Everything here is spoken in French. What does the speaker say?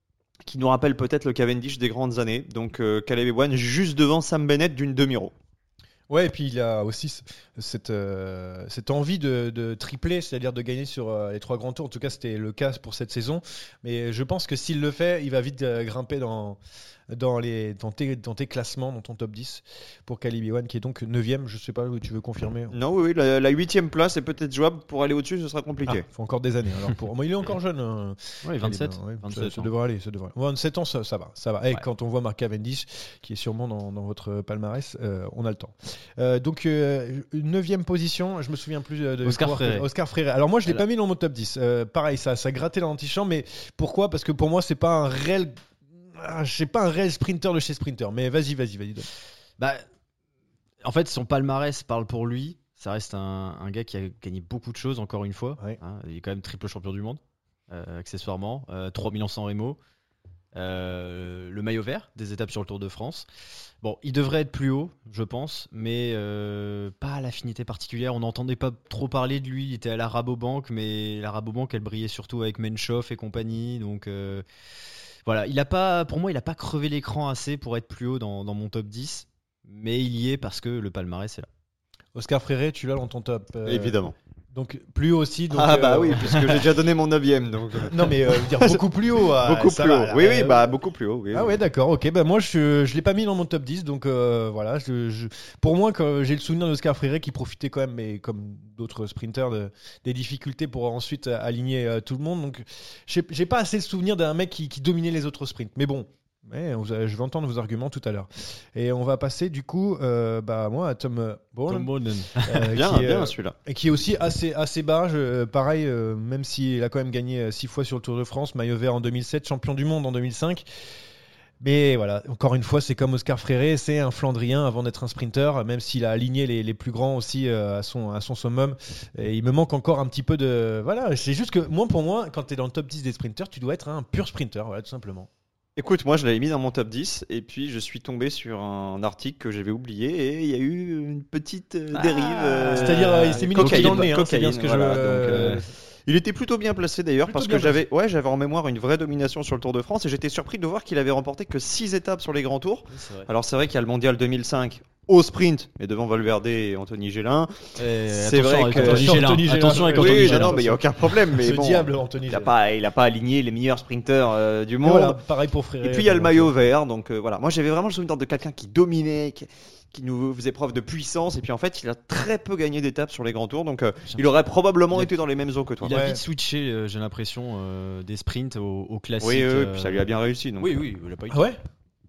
qui nous rappelle peut-être le Cavendish des grandes années. Donc euh, Caleb Ewan juste devant Sam Bennett d'une demi-euro. Ouais et puis il a aussi c- cette euh, cette envie de, de tripler, c'est-à-dire de gagner sur euh, les trois grands tours. En tout cas, c'était le cas pour cette saison. Mais je pense que s'il le fait, il va vite euh, grimper dans dans les dans tes, dans tes classements, dans ton top 10 pour Caleb Ewan qui est donc 9 Je sais pas où tu veux confirmer. Ah. Non, oui, oui, la la huitième place est peut-être jouable. Pour aller au-dessus, ce sera Ah, compliqué. faut encore des années. Alors pour, moi, il est encore jeune. hein. Ouais, 27. Ouais, ça- 27 ça, ans. devrait aller, ça devrait. aller. Ouais, 27 ans, ça, ça va, ça va. Et Ouais. quand on voit Marc Cavendish, qui est sûrement dans, dans votre palmarès, euh, on a le temps. Euh, donc euh, neuvième position, je me souviens plus euh, de Oscar coureur que- Freire. Oscar Freire. Alors moi, je l'ai Alors- pas mis dans mon top 10. Euh, pareil, ça, ça grattait dans l'antichamp, mais pourquoi Parce que pour moi, c'est pas un réel, ah, je sais pas un réel sprinter de chez sprinter. Mais vas-y, vas-y, vas-y. donne. Bah, en fait, son palmarès parle pour lui. Ça reste un, un gars qui a gagné beaucoup de choses, encore une fois. Ouais. hein. il est quand même triple champion du monde, euh, accessoirement. Euh, 3000 en San Remo. Euh, le maillot vert des étapes sur le Tour de France. Bon, il devrait être plus haut, je pense, mais euh, pas à l'affinité particulière. On n'entendait pas trop parler de lui. Il était à la Rabobank, mais la Rabobank, elle brillait surtout avec Menchoff et compagnie. Donc euh, voilà, il a pas, pour moi, il n'a pas crevé l'écran assez pour être plus haut dans, dans mon top 10. Mais il y est parce que le palmarès est là. Oscar Freire, tu l'as dans ton top. euh, Évidemment. Donc plus haut aussi. donc, ah bah euh, oui, puisque j'ai déjà donné mon neuvième, donc euh, Non mais euh, je veux dire beaucoup plus haut. ah, beaucoup ça plus va, haut. Oui, oui, euh, bah beaucoup plus haut. oui, Ah oui. ouais d'accord ok ben moi je je l'ai pas mis dans mon top 10 donc euh, voilà je, je- pour moi quand j'ai le souvenir d'Oscar Freire qui profitait quand même mais comme d'autres sprinters de- des difficultés pour ensuite euh, aligner euh, tout le monde donc j'ai j'ai pas assez le souvenir d'un mec qui, qui dominait les autres sprints mais bon ouais, vous- je vais entendre vos arguments tout à l'heure et on va passer du coup euh, bah moi à Tom Bourne euh, Bien, qui, est, bien euh, celui-là. et qui est aussi assez, assez bas. je- euh, pareil, euh, même s'il a quand même gagné 6 fois sur le Tour de France, maillot vert en 2007, champion du monde en 2005. Mais voilà, encore une fois, c'est comme Oscar Freire, c'est un Flandrien avant d'être un sprinter, même s'il a aligné les, les plus grands aussi euh, à, son, à son summum. Et il me manque encore un petit peu de. Voilà, c'est juste que moi, pour moi, quand tu es dans le top 10 des sprinters, tu dois être un pur sprinter, voilà, tout simplement. Écoute, moi je l'avais mis dans mon top 10 et puis je suis tombé sur un article que j'avais oublié et il y a eu une petite euh, Ah, dérive. euh, C'est-à-dire, euh, il s'est mis le cocaïne, pied dans le nez, hein, c'est cocaïne, bien ce que voilà, je. Eh, donc, euh, Il était plutôt bien placé d'ailleurs Plutôt parce que bien placé. j'avais ouais, j'avais en mémoire une vraie domination sur le Tour de France et j'étais surpris de voir qu'il avait remporté que 6 étapes sur les grands tours. Alors c'est vrai qu'il y a le mondial 2005 au sprint mais devant Valverde et Anthony Gélin. C'est C'est vrai vrai que- Attention, Anthony Gélin. Attention avec Oui, Anthony non, non, Gélin. non, mais il y a aucun problème mais Ce bon, diable, Anthony. Il a Gélin. pas il a pas aligné les meilleurs sprinteurs euh, du Mais monde. voilà, pareil pour Freire. Et puis il y a le donc, maillot vert, donc euh, voilà. Moi j'avais vraiment le souvenir de quelqu'un qui dominait, qui, qui nous faisait preuve de puissance, et puis en fait il a très peu gagné d'étapes sur les grands tours, donc euh, il aurait probablement Il a- été dans les mêmes eaux que toi. Il a Ouais. vite switché, euh, j'ai l'impression, euh, des sprints au, au classique. Oui, oui, oui, euh, puis ça lui a bien réussi. Donc, Oui, oui, il a pas eu. Ah ouais